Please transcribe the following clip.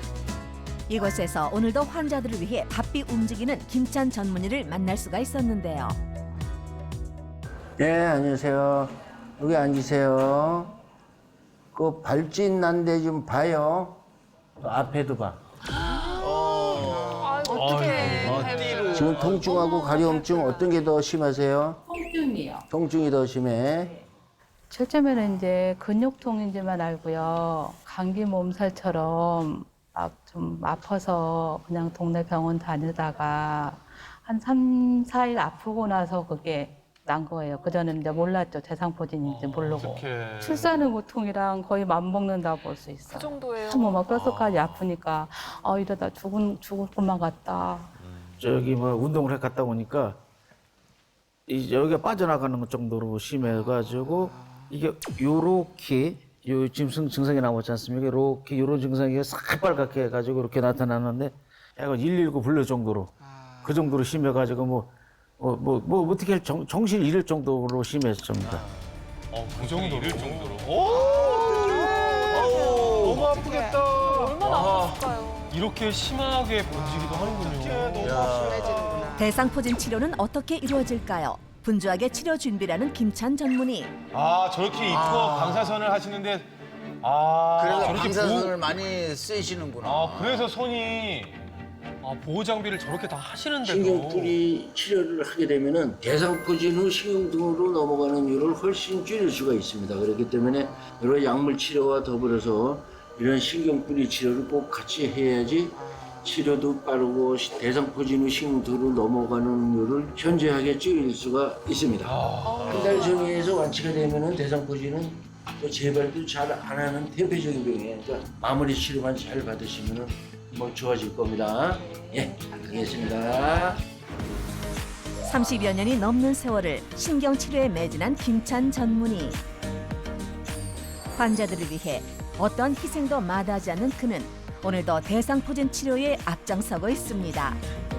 이곳에서 오늘도 환자들을 위해 바삐 움직이는 김찬 전문의를 만날 수가 있었는데요. 네, 안녕하세요. 여기 앉으세요. 그 발진 난 데 좀 봐요. 또 앞에도 봐. 지금 통증하고 가려움증 어떤 게 더 심하세요? 통증이요. 통증이 더 심해. 실제면은 이제 근육통인지만 알고요. 감기 몸살처럼 막 좀 아파서 그냥 동네 병원 다니다가 한 3, 4일 아프고 나서 그게 난 거예요. 그전에는 이제 몰랐죠. 대상포진인지 모르고. 출산의 고통이랑 거의 맞먹는다 볼수 있어요. 그 정도예요. 뭐막 뼛속까지 아프니까 아 이러다 죽은 죽을 것만 같다. 저기 뭐 운동을 해 갔다 오니까 이 여기가 빠져나가는 것 정도로 심해가지고 이게 요렇게 요 지금 증- 증상이 나오지 않습니까? 요렇게 요런 증상이 새빨갛게 해가지고 이렇게 나타나는데 약간 119 불러 정도로 그 정도로 심해가지고 뭐 뭐, 뭐, 뭐 어떻게 정, 정신 잃을 정도로 심했습니다. 어, 그 정도로. 이를 정도로. 오! 너무 아프겠다. 얼마나 아팠을까요? 이렇게 심하게 번지기도 하는군요. 대상포진 치료는 어떻게 이루어질까요? 분주하게 치료 준비라는 김찬 전문의. 아, 저렇게 입고 방사선을 하시는데 아, 그래서 저렇게 방사선을 많이 쓰시는구나. 보호, 아, 그래서 손이 아, 보호 장비를 저렇게 다 하시는데도 신경뿌리 치료를 하게 되면은 대상포진 후 신경등으로 넘어가는 율을 훨씬 줄일 수가 있습니다. 그렇기 때문에 여러 약물 치료와 더불어서 이런 신경뿌리 치료를 꼭 같이 해야지 치료도 빠르고 시- 대상포진 후 신경등으로 넘어가는 율을 현저하게 줄일 수가 있습니다. 한 달 정도에서 완치가 되면은 대상포진은 또 재발도 잘 안 하는 대표적인 병이에요. 그러니까 마무리 치료만 잘 받으시면은 뭐 좋아질 겁니다. 예, 알겠습니다. 30여 년이 넘는 세월을 신경치료에 매진한 김찬 전문의. 환자들을 위해 어떤 희생도 마다하지 않는 그는 오늘도 대상포진 치료에 앞장서고 있습니다.